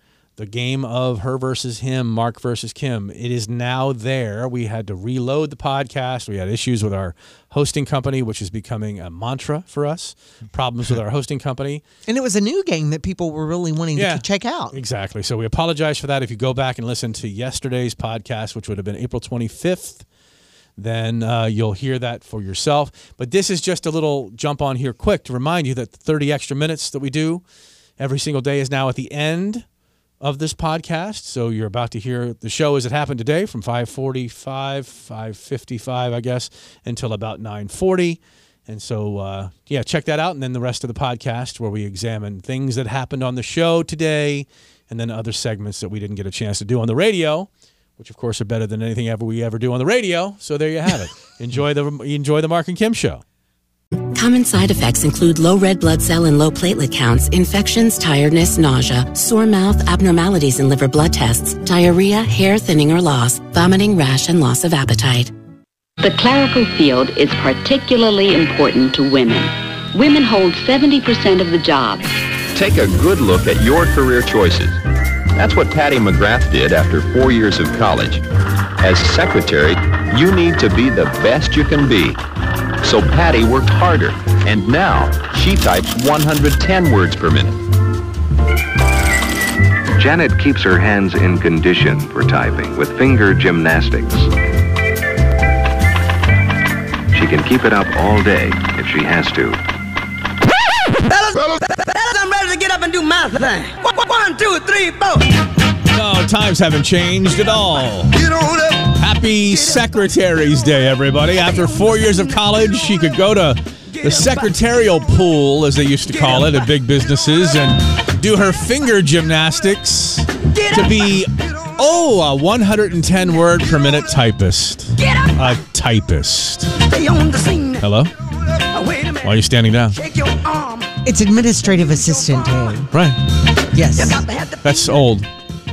The game of her versus him, Mark versus Kim. It is now there. We had to reload the podcast. We had issues with our hosting company, which is becoming a mantra for us. Problems with our hosting company. And it was a new game that people were really wanting Yeah. to check out. Exactly. So we apologize for that. If you go back and listen to yesterday's podcast, which would have been April 25th, then uh, you'll hear that for yourself. But this is just a little jump on here quick to remind you that the 30 extra minutes that we do every single day is now at the end of this podcast. So you're about to hear the show as it happened today from 545, 555, I guess, until about 940. And so, uh, yeah, check that out. And then the rest of the podcast where we examine things that happened on the show today and then other segments that we didn't get a chance to do on the radio, which of course are better than anything ever we ever do on the radio. So there you have it. enjoy the enjoy the Mark and Kim show. Common side effects include low red blood cell and low platelet counts, infections, tiredness, nausea, sore mouth, abnormalities in liver blood tests, diarrhea, hair thinning or loss, vomiting, rash, and loss of appetite. The clerical field is particularly important to women. Women hold 70% of the jobs. Take a good look at your career choices. That's what Patty McGrath did after four years of college. As secretary, you need to be the best you can be. So Patty worked harder, and now she types 110 words per minute. Janet keeps her hands in condition for typing with finger gymnastics. She can keep it up all day if she has to. Fellas, fellas, I'm ready to get up and do my thing. One, one, two, three, four. No, times haven't changed at all. Get on up. Happy Secretary's Day, everybody. After four years of college, she could go to the secretarial pool, as they used to call it, at big businesses, and do her finger gymnastics to be, oh, a 110 word per minute typist. A typist. Stay on the scene. Hello? Now, Wait a minute. Why are you standing down? Shake your arm. It's administrative assistant day. Right. Yes. Got to have the That's old.